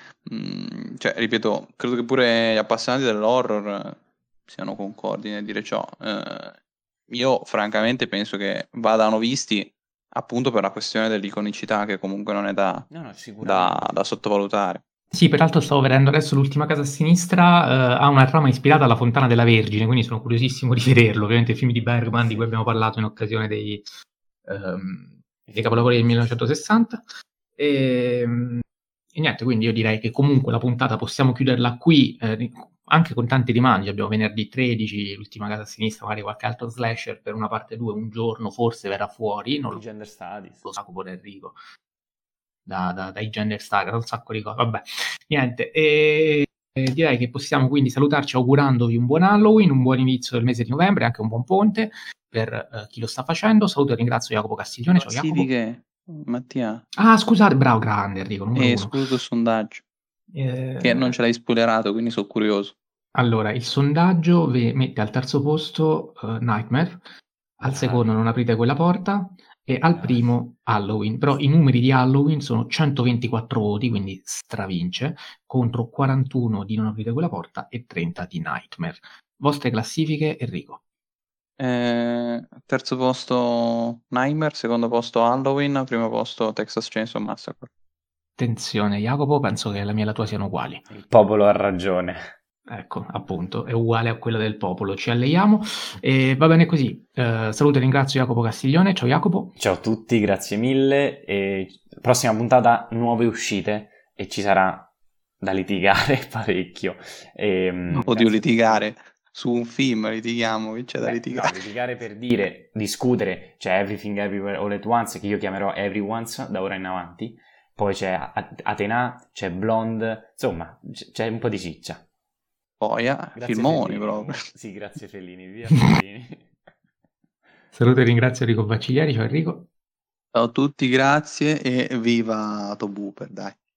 Mm, cioè, ripeto, credo che pure gli appassionati dell'horror siano concordi nel dire ciò. Eh, io, francamente, penso che vadano visti appunto per la questione dell'iconicità, che comunque non è da, no, no, da, da sottovalutare. Sì, peraltro stavo vedendo adesso l'ultima casa a sinistra, eh, ha una trama ispirata alla Fontana della Vergine, quindi sono curiosissimo di vederlo. Ovviamente il film di Bergman di cui abbiamo parlato in occasione dei, ehm, dei capolavori del 1960. E, ehm, e niente, quindi io direi che comunque la puntata possiamo chiuderla qui, eh, anche con tanti rimandi. Abbiamo venerdì 13, l'ultima casa a sinistra, magari qualche altro slasher per una parte 2, un giorno forse verrà fuori. Non lo, gender studies. lo sa pure Enrico. Da, da, dai gender studies, un sacco di cose. Vabbè, niente. E Eh, direi che possiamo quindi salutarci augurandovi un buon Halloween, un buon inizio del mese di novembre, anche un buon ponte per eh, chi lo sta facendo. Saluto e ringrazio Jacopo Castiglione. Ciao Jacopo. Che... Mattia. Ah, scusate, bravo, grande Enrico. È escluso il sondaggio. Eh... Che non ce l'hai spoilerato, quindi sono curioso. Allora, il sondaggio mette al terzo posto uh, Nightmare, al ah. secondo non aprite quella porta e al primo Halloween. Però i numeri di Halloween sono 124 voti, quindi stravince, contro 41 di non aprite quella porta e 30 di Nightmare. Vostre classifiche, Enrico? Eh, terzo posto Nightmare, secondo posto Halloween, primo posto Texas Chainsaw Massacre. Attenzione, Jacopo, penso che la mia e la tua siano uguali. Il popolo ha ragione. Ecco, appunto, è uguale a quella del popolo. Ci alleiamo e va bene così. Uh, saluto e ringrazio Jacopo Castiglione. Ciao Jacopo. Ciao a tutti, grazie mille. E prossima puntata, nuove uscite e ci sarà da litigare parecchio. E, ehm, Odio litigare. Su un film litighiamo, che c'è da Beh, litigare? No, litigare per dire, discutere, c'è Everything Everywhere All At Once, che io chiamerò Everyone's da ora in avanti. Poi c'è Atena, c'è Blonde, insomma, c'è un po' di ciccia. Poi, eh, filmoni Fellini. proprio. Sì, grazie Fellini, via Fellini. Saluto e ringrazio Enrico Baccigliari, ciao Enrico. Ciao a tutti, grazie e viva Tobuper, dai.